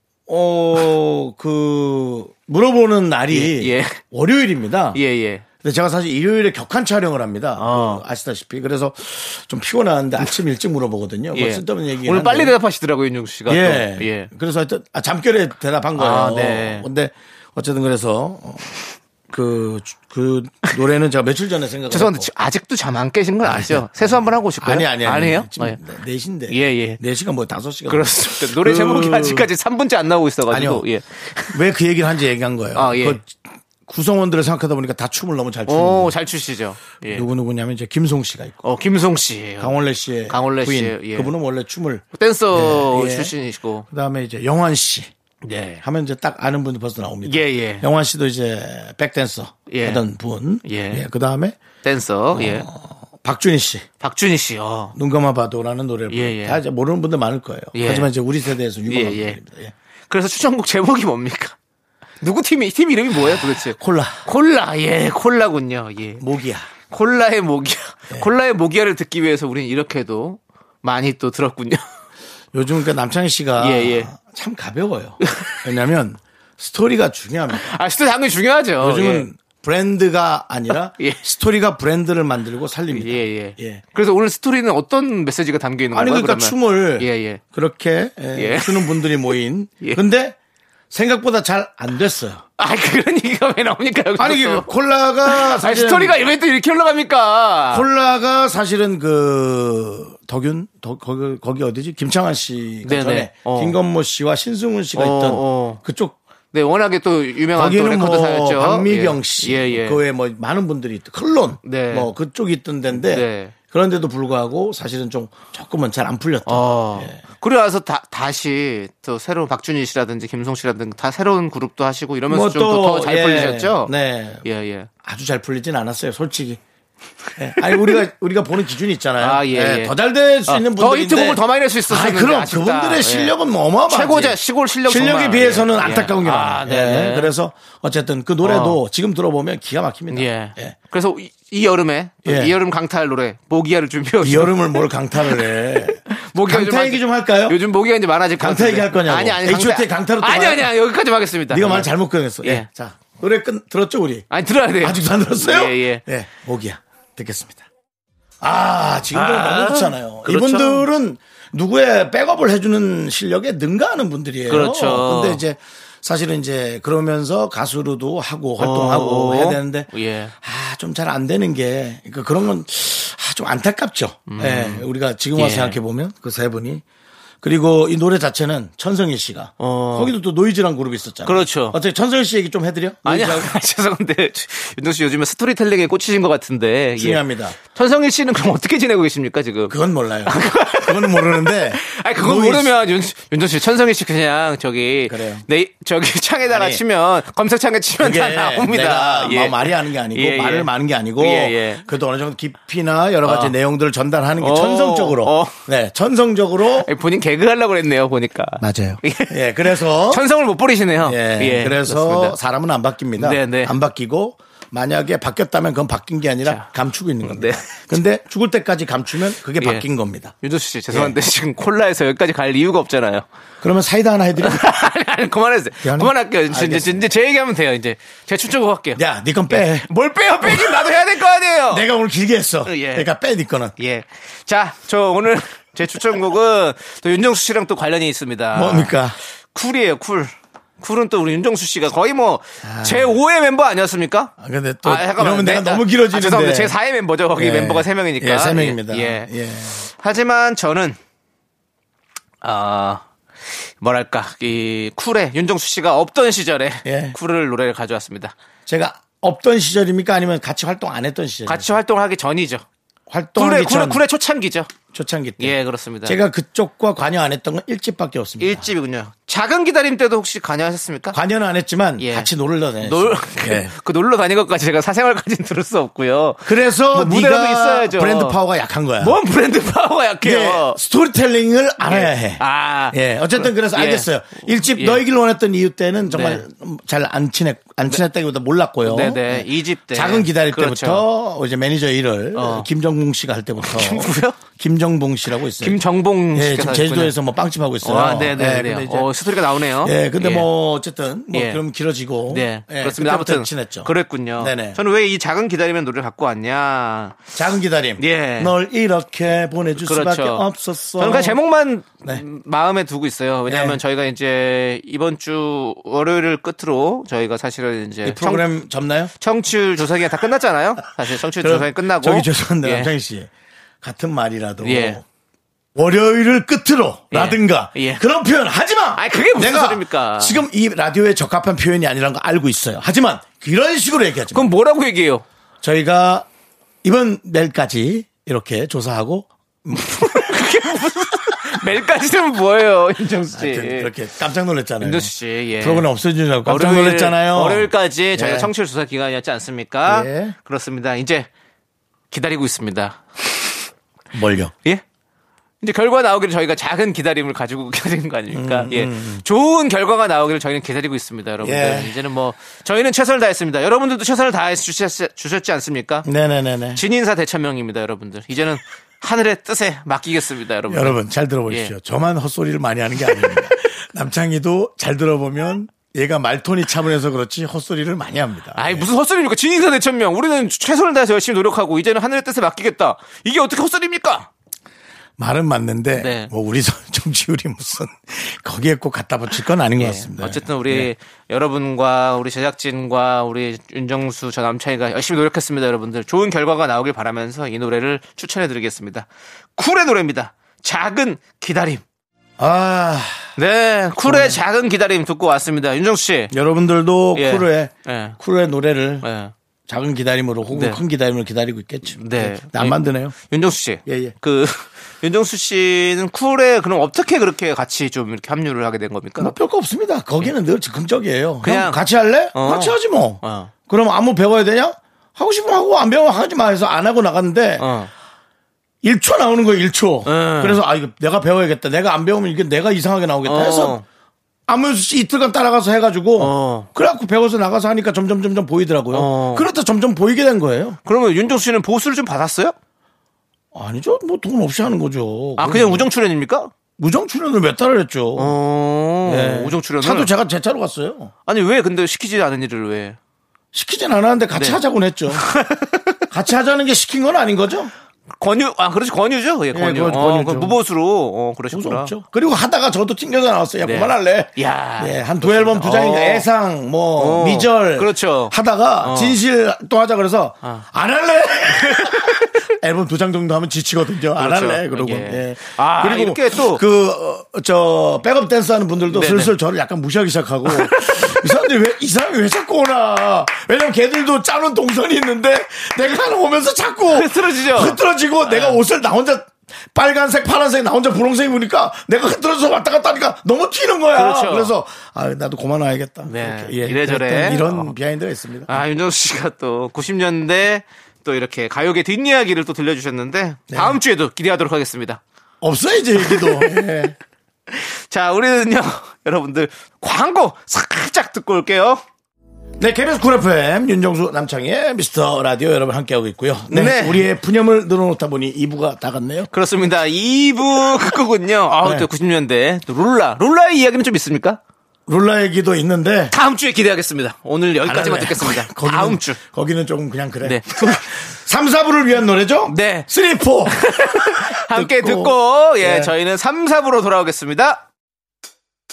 어, 그, 물어보는 날이 예, 예. 월요일입니다. 예, 예. 근데 제가 사실 일요일에 격한 촬영을 합니다. 어. 그 아시다시피. 그래서 좀 피곤한데 아침 일찍 물어보거든요. 예. 뭐 쓸데없는 얘기. 오늘 빨리 대답하시더라고요, 윤종 씨가. 예. 또. 예. 그래서 하여튼, 아, 잠결에 대답한 거예요. 아, 네. 근데 어쨌든 그래서, 어, 그, 그 노래는 제가 며칠 전에 생각을. 죄송한데 했고. 지- 아직도 잠 안 깨신 건 아시죠? 세수 한번 하고 오실까요? 아니, 아니, 아니. 아니에요? 지금 예. 네, 4시인데. 예, 예. 4시가 뭐 5시가. 그렇습니다. 노래 제목이 아직까지 3분째 안 나오고 있어가지고. 아니요. 예. 왜 그 얘기를 한지 얘기한 거예요. 아, 예. 그 구성원들을 생각하다 보니까 다 춤을 너무 잘 추는 오, 거예요. 잘 추시죠. 예. 음. 누구 누구냐면 이제 김송 씨가 있고 어, 김송 씨. 강원래 씨의 강원래 부인. 씨의, 예. 그분은 원래 춤을 댄서 예, 예. 출신이시고. 그다음에 이제 영환 씨 네. 하면 이제 딱 아는 분이 벌써 나옵니다. 예, 예. 영환 씨도 이제 백댄서 예. 하던 분. 예. 그다음에 댄서. 예. 어. 박준희 씨 박준희 씨. 요 눈 감아봐도라는 노래를 예, 예. 다 이제 모르는 분들 많을 거예요. 예. 하지만 이제 우리 세대에서 유명한 예, 예. 분들입니다. 예. 그래서 추천곡 제목이 뭡니까? 누구 팀이, 팀 이름이 뭐예요 도대체? 콜라 콜라, 예, 콜라군요, 예. 모기야. 콜라의 모기야. 네. 콜라의 모기야를 듣기 위해서 우린 이렇게도 많이 또 들었군요. 요즘 그러니까 남창희 씨가 예, 예. 참 가벼워요. 왜냐하면 스토리가 중요합니다. 아, 시도 당연히 중요하죠. 요즘은 브랜드가 아니라 예. 스토리가 브랜드를 만들고 예. 살립니다. 예, 예. 예. 그래서 오늘 스토리는 어떤 메시지가 담겨 있는 아니 건가요? 그러니까 그러면? 춤을 예, 예. 그렇게 예, 예. 추는 분들이 모인. 예. 근데 생각보다 잘 안 됐어요. 아, 그런 얘기가 왜 나옵니까? 여기서? 아니 이게 콜라가 아니, 사실은 스토리가 왜 또 이렇게 흘러갑니까? 콜라가 사실은 그 덕윤 덕- 거기, 거기 어디지 김창완 씨가 네네. 전에 어. 김건모 씨와 신승훈 씨가 어, 있던 어. 그쪽 네, 워낙에 또 유명한 또 거기는 레코드 뭐 사였죠. 박미경 예. 씨, 예, 예. 그 외에 뭐 많은 분들이 있- 클론, 네. 뭐 그쪽이 있던 데인데 네. 그런데도 불구하고 사실은 좀 조금은 잘 안 풀렸다. 어. 예. 그리고 나서 다, 다시 또 새로운 박준희 씨라든지 김송 씨라든지 다 새로운 그룹도 하시고 이러면서 좀 더 잘 예, 풀리셨죠? 네, 예, 예. 아주 잘 풀리진 않았어요, 솔직히. 예. 아니 우리가 우리가 보는 기준이 있잖아요. 아, 예, 예. 더 잘 될 수 아, 있는 더 분들 히트곡을 더 많이 낼수 아, 있었는데 그럼 아쉽다. 예. 그분들의 실력은 뭐 어마어마하지. 최고자 시골 실력 실력에 정말. 비해서는 예. 안타까운 게 아, 많아요. 네네. 예. 그래서 어쨌든 그 노래도 지금 들어보면 기가 막힙니다. 예. 예. 그래서 이, 이 여름에 또 예. 이 여름 강타할 노래 모기야를 준비해 이 여름을 뭘 강타를 해. 모기가 요즘 강타 많이- 얘기 좀 할까요? 요즘 모기가 이제 많아질 것 강타 같은데. 얘기할 거냐고. 아니 아니 H.O.T. 강타로 또 아니 가요? 아니 아니 여기까지 하겠습니다. 네가 말 잘못 꺼냈어. 예. 예. 자 노래 끝 들었죠 우리? 아니 들어야 돼요. 아직도 안 들었어요? 네, 예, 예. 모기야 듣겠습니다. 아 지금도 너무 좋잖아요. 그렇죠. 이분들은 누구의 백업을 해주는 실력에 능가하는 분들이에요. 그렇죠. 근데 이제 사실은 이제 그러면서 가수로도 하고 활동하고 해야 되는데 예. 아, 좀 잘 안 되는 게, 그런건 아, 좀 안타깝죠. 예, 우리가 지금 와서 음. 예. 생각해보면 그 세 분이. 그리고 이 노래 자체는 천성일 씨가. 어. 거기도 또 노이즈란 그룹이 있었잖아요. 그렇죠. 어떻게 천성일 씨 얘기 좀 해드려? 아니, 뭐 예. 노이즈하고? 아니, 죄송한데 윤동 씨 요즘에 스토리텔링에 꽂히신 것 같은데. 중요합니다. 예. 천성일 씨는 그럼 어떻게 지내고 계십니까 지금? 그건 몰라요. 그건 모르는데. 아니 그거 노이즈. 모르면 윤, 윤정 씨 천성일 씨 그냥 저기 그래요. 네 저기 창에다가 아니, 치면 검색창에 치면 그게 다 나옵니다. 내가 뭐 말이 하는 게 아니고 예, 예. 말을 많은 게 아니고 예, 예. 그래도 어느 정도 깊이나 여러 가지 어. 내용들을 전달하는 게 어. 천성적으로 어. 네 천성적으로 아니, 본인 개그 하려고 그랬네요 보니까. 맞아요. 예 그래서 천성을 못 버리시네요. 예, 그래서 그렇습니다. 사람은 안 바뀝니다. 네, 네. 안 바뀌고 만약에 바뀌었다면 그건 바뀐 게 아니라 감추고 있는 겁니다. 네. 근데 죽을 때까지 감추면 그게 예. 바뀐 겁니다. 윤정 씨 죄송한데 지금 콜라에서 여기까지 갈 이유가 없잖아요. 그러면 사이다 하나 해드려. 아니 아니 그만하세요. 미안해. 그만할게요. 이제, 이제, 알겠습니다. 이제 제 얘기하면 돼요. 이제 제가 추천곡 할게요. 예. 야, 네 건 빼. 네. 뭘 빼요 빼긴 나도 해야 될 거 아니에요. 내가 오늘 길게 했어. 예. 그러니까 빼네 거는. 예. 자, 저 오늘 제 추천곡은 또 윤정수 씨랑 또 관련이 있습니다. 뭡니까? 쿨이에요, 쿨. 쿨은 또 우리 윤정수 씨가 거의 뭐 제 5의 멤버 아니었습니까? 아, 근데 아. 또 잠깐만. 이러면 내가 네, 너무 아, 길어지는데. 아, 죄송합니다. 제 4의 멤버죠. 거기 예. 멤버가 3명이니까. 예, 세 명입니다. 예. 예. 하지만 저는 아 뭐랄까 이 쿨에 윤정수 씨가 없던 시절에 예. 쿨을 노래를 가져왔습니다. 제가 없던 시절입니까? 아니면 같이 활동 안 했던 시절? 같이 활동하기 전이죠. 쿨의 예. 활동하기 쿨의 전 쿨의 초창기죠. 초창기 때. 예, 그렇습니다. 제가 그쪽과 관여 안 했던 건 일집밖에 없습니다. 일집이군요 작은 기다림 때도 혹시 관여하셨습니까? 관여는 안 했지만 예. 같이 놀러 다녔어요. 놀, 예. 그 놀러 다닌 것까지 제가 사생활까지 는 들을 수 없고요. 그래서 뭐 무대라도 네가 있어야죠. 브랜드 파워가 약한 거야. 뭔 브랜드 파워가 이게 약해요. 예. 스토리텔링을 알아야 해. 아, 예, 어쨌든 그래서 예. 알겠어요. 일집 예. 네. 너희길 원했던 이유 때는 정말 잘 안 친했 안 친했다기보다 몰랐고요. 네네. 예. 이집 때. 작은 기다릴 그렇죠. 때부터 이제 매니저 일을 어. 김정봉 씨가 할 때부터 누구요? 김정봉 씨라고 있어요. 네. 김정봉 예, 지금 씨께서 제주도에서 뭐 빵집 하고 있어요. 와, 네네. 예, 근데 네. 이제 어, 스토리가 나오네요. 예, 근데 뭐 어쨌든 뭐 예. 그럼 길어지고 네, 예, 그렇습니다. 그때부터 아무튼 친했죠. 그랬군요. 네네. 저는 왜 이 작은 기다림의 노래를 갖고 왔냐? 작은 기다림. 예. 널 이렇게 보내줄 수밖에 그렇죠. 없었어. 저는 그 제목만 네. 음, 마음에 두고 있어요. 왜냐하면 네. 저희가 이제 이번 주 월요일을 끝으로 저희가 사실은 이제 이 예, 프로그램 접나요? 청, 청취율 조사기가 다 끝났잖아요. 사실 청취율 그럼 조사기 끝나고 저기 죄송한데 예. 남창희 씨 같은 말이라도 예. 월요일을 끝으로라든가 예. 예. 그런 표현 하지 마. 아니, 그게 무슨 내가 소리입니까? 지금 이 라디오에 적합한 표현이 아니라는 거 알고 있어요. 하지만 이런 식으로 얘기하지 마. 그럼 뭐라고 얘기해요? 저희가 이번 내일까지 이렇게 조사하고 매일까지 되면 뭐예요, 윤정수 씨? 하여튼 아, 그렇게 깜짝 놀랐잖아요. 윤정수 씨, 예. 프로그램 없어진 줄 알고 깜짝 놀랐잖아요. 월요일까지 저희가 예. 청취율 조사 기간이었지 않습니까? 예. 그렇습니다. 이제 기다리고 있습니다. 뭘요? 예? 이제 결과 나오기를 저희가 작은 기다림을 가지고 기다리는 거 아닙니까? 예. 좋은 결과가 나오기를 저희는 기다리고 있습니다, 여러분들. 예. 이제는 뭐, 저희는 최선을 다했습니다. 여러분들도 최선을 다해 주셨, 주셨지 않습니까? 네네네네. 진인사 대천명입니다, 여러분들. 이제는 하늘의 뜻에 맡기겠습니다, 여러분. 여러분 잘 들어보십시오. 예. 저만 헛소리를 많이 하는 게 아닙니다. 남창희도 잘 들어보면 얘가 말톤이 차분해서 그렇지 헛소리를 많이 합니다. 아이, 무슨 헛소리입니까? 진인사 대천명. 우리는 최선을 다해서 열심히 노력하고, 이제는 하늘의 뜻에 맡기겠다. 이게 어떻게 헛소리입니까? 말은 맞는데 네. 뭐 우리 선- 정치율이 무슨 거기에 꼭 갖다 붙일 건 아닌 것 같습니다. 예. 네. 어쨌든 우리 여러분과 우리 제작진과 우리 윤정수 저 남창희가 열심히 노력했습니다, 여러분들. 좋은 결과가 나오길 바라면서 이 노래를 추천해 드리겠습니다. 쿨의 노래입니다. 작은 기다림. 아 네, 쿨의 작은 기다림 듣고 왔습니다. 윤정수 씨. 여러분들도 예. 쿠르의 예. 쿠르의 노래를 네. 작은 기다림으로 혹은 네. 큰 기다림을 기다리고 있겠죠. 네. 안 만드네요. 윤정수 씨. 예, 예. 그 윤정수 씨는 쿨에 그럼 어떻게 그렇게 같이 좀 이렇게 합류를 하게 된 겁니까? 뭐 별거 없습니다. 거기는 늘 즉흥적이에요. 그러니까. 그냥- 그냥 같이 할래? 어. 같이 하지 뭐. 어. 그럼 안무 배워야 되냐? 하고 싶으면 하고 안 배워 하지 마 해서 안 하고 나갔는데 어. 1초 나오는 거예요, 1초. 음. 그래서 아 이거 내가 배워야겠다. 내가 안 배우면 이게 내가 이상하게 나오겠다 어. 해서 안무 씨 이틀간 따라가서 해가지고 어. 그래갖고 배워서 나가서 하니까 점점 점점 보이더라고요. 어. 그렇다 점점 보이게 된 거예요. 그러면 윤정수 씨는 보수를 좀 받았어요? 아니죠, 뭐 돈 없이 하는 거죠. 아, 그냥 우정 출연입니까? 무정 출연을 몇 달을 했죠. 어. 예. 우정 출연을 차도 제가 제 차로 갔어요. 아니 왜 근데 시키지 않은 일을 왜? 시키진 않았는데 같이 네. 하자고는 했죠. 같이 하자는 게 시킨 건 아닌 거죠? 권유 아 그렇지 권유죠. 예, 권유. 그건 어, 권유죠. 그 무보수로 어 무슨 그러셨구나. 없죠. 그리고 하다가 저도 튕겨서 나왔어요. 야, 네. 그만할래. 야. 예, 한두 앨범 두 장인가 어. 애상, 뭐, 어. 미절. 그렇죠. 하다가 어. 아. 진실 또 하자 그래서 안 할래! 앨범 두 장 정도 하면 지치거든요. 안 그렇죠. 할래. 그러고. 예. 예. 아, 이렇게 또- 그, 어, 저, 백업 댄스 하는 분들도 네네. 슬슬 저를 약간 무시하기 시작하고. 이 사람들이 왜, 이 사람이 왜 자꾸 오나. 왜냐면 걔들도 짜놓은 동선이 있는데 내가 하나 오면서 자꾸. 흐트러지죠? 흐트러지고 네. 내가 옷을 나 혼자 빨간색, 파란색, 나 혼자 분홍색 입으니까 내가 흐트러져서 왔다 갔다 하니까 너무 튀는 거야. 그렇죠. 그래서 그래서 아 나도 그만와야겠다. 네. 이렇게, 예, 이래저래. 그랬던 이런 어. 비하인드가 있습니다. 아 윤정수 씨가 또 90년대 또 이렇게 가요계 뒷이야기를 또 들려주셨는데 네. 다음 주에도 기대하도록 하겠습니다. 없어야지 얘기도. 예. 자 우리는요 여러분들 광고 살짝 듣고 올게요. 네, KBS 쿨 FM 윤정수 남창희의 미스터 라디오 여러분 함께하고 있고요. 네, 네. 우리의 푸념을 늘어놓다 보니 2부가 다 갔네요. 그렇습니다. 2부 끝곡은요. 아우 네. 또 90년대 또 룰라 룰라의 이야기는 좀 있습니까? 룰라 얘기도 있는데 다음 주에 기대하겠습니다. 오늘 여기까지만 안 할래. 듣겠습니다. 거기는- 다음 주. 거기는 조금 그냥 그래. 네. 3, 4부를 위한 노래죠? 네. 3, 4. 함께 듣고, 예, 예. 저희는 3, 4부로 돌아오겠습니다.